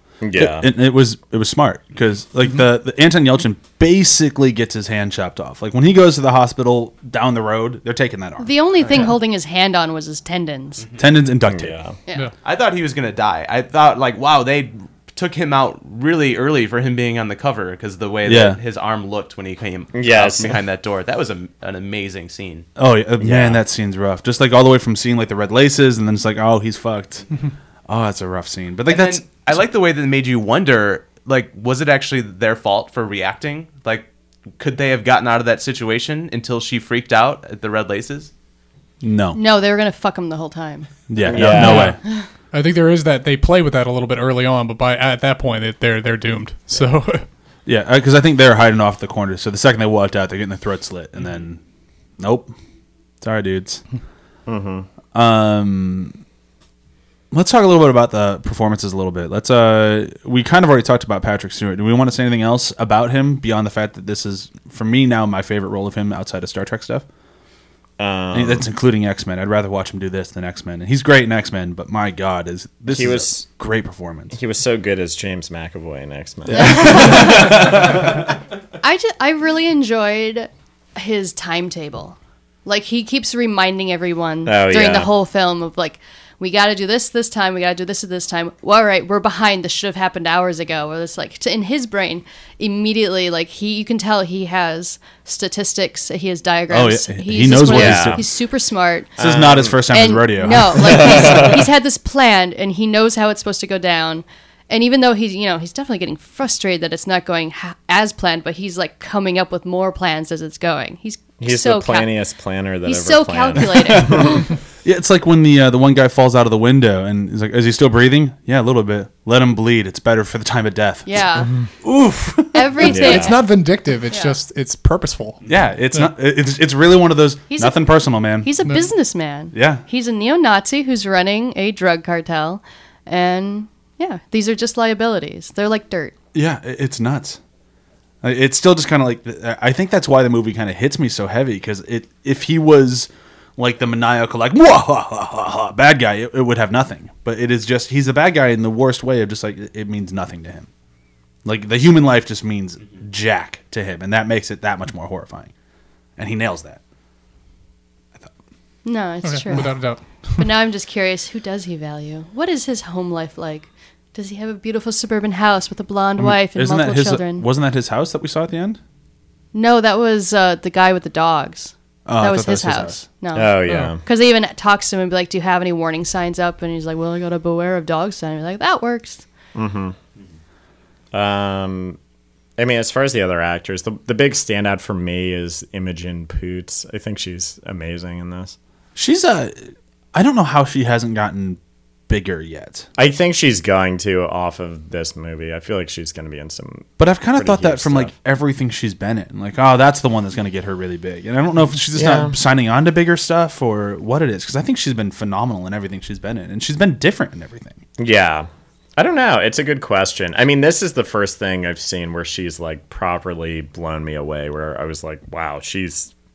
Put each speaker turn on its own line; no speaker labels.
Yeah,
and it was it was smart because like the, the Anton Yelchin basically gets his hand chopped off. Like when he goes to the hospital down the road, they're taking that arm,
The only thing holding his hand on was his tendons.
tendons and duct tape.
yeah.
I thought he was gonna die. I thought like, wow, they took him out really early for him being on the cover because the way
Yeah.
that his arm looked when he came
Yes.
out behind that door. That was a, an amazing scene.
Oh yeah, uh, man, that scene's rough. Just like all the way from seeing like the red laces, and then it's like, oh, he's fucked. oh, that's a rough scene. But like
And
that's
I like the way that it made you wonder. Like, was it actually their fault for reacting? Like, could they have gotten out of that situation until she freaked out at the red laces?
no,
No, they were going to fuck him the whole time.
yeah, no,
Yeah.
no way.
I think there is that they play with that a little bit early on, but by at that point it, they're they're doomed. So
Yeah, because I think they're hiding off the corners. So the second they walked out, they're getting their throat slit, and then nope, sorry, dudes. Mm-hmm. Um, let's talk a little bit about the performances a little bit. Let's uh, we kind of already talked about Patrick Stewart. Do we want to say anything else about him beyond the fact that this is for me now my favorite role of him outside of Star Trek stuff?
Um,
And that's including X Men. I'd rather watch him do this than X Men. And he's great in X Men, but my God, is this
He
is a
was-
great performance?
He was so good as James McAvoy in X Men.
I just, I really enjoyed his timetable. Like he keeps reminding everyone
Oh,
during
yeah.
the whole film of like we got to do this this time, we got to do this at this time. Well, all right, we're behind. This should have happened hours ago. Or it's like to, in his brain immediately like he you can tell he has statistics, he has diagrams.
yeah.
He's
He
just
knows what
one of those-
he's doing.
He's super smart.
This
Um,
is not his first time in rodeo.
No, like he's, he's had this planned and he knows how it's supposed to go down. And even though he's, you know, he's definitely getting frustrated that it's not going ha- as planned, but he's like coming up with more plans as it's going. He's
He's
so
the
cal-
planniest planner that
He's so
ever planned.
calculating.
Yeah, it's like when the uh, the one guy falls out of the window and he's like, "Is he still breathing?" Yeah, a little bit. Let him bleed. It's better for the time of death.
yeah. Oof. Everything.
Yeah.
it's not vindictive. It's
Yeah.
just it's purposeful.
Yeah, it's not. It's it's really one of those
He's a-
nothing personal, man.
He's a businessman.
Yeah.
He's a neo-Nazi who's running a drug cartel, and yeah, these are just liabilities. They're like dirt.
yeah, i- it's nuts. I- It's still just kind of like th- I think that's why the movie kind of hits me so heavy because it if he was like the maniacal like "Mwah, ha, ha, ha, ha," bad guy, it, it would have nothing. But it is just he's a bad guy in the worst way of just like it it means nothing to him. Like the human life just means jack to him, and that makes it that much more horrifying. And he nails that.
No, it's true.
without a doubt.
But now I'm just curious, who does he value? What is his home life like? Does he have a beautiful suburban house with a blonde wife and
Isn't
multiple
that his? uh,
children?
Wasn't that his house that we saw at the end?
no, that was uh, the guy with the dogs.
Oh, I
that
thought
was
that
his,
was his
house.
house.
No.
Oh yeah.
Because they even talks to him and be like, "Do you have any warning signs up?" And he's like, "Well, I got a beware of dog sign." We're like, "That works."
Um, I mean, as far as the other actors, the, the big standout for me is Imogen Poots. I think she's amazing in this.
She's a. I don't know how she hasn't gotten bigger yet,
I think she's going to off of this movie. I feel like she's going to be in some.
but I've kind of
Pretty
thought that
huge
from like
stuff.
everything she's been in. Like, oh, that's the one that's going to get her really big. And I don't know if she's just
Yeah.
not signing on to bigger stuff or what it is, because I think she's been phenomenal in everything she's been in, and she's been different in everything.
Yeah. I don't know. It's a good question. I mean, this is the first thing I've seen where she's like properly blown me away, where I was like, wow, she's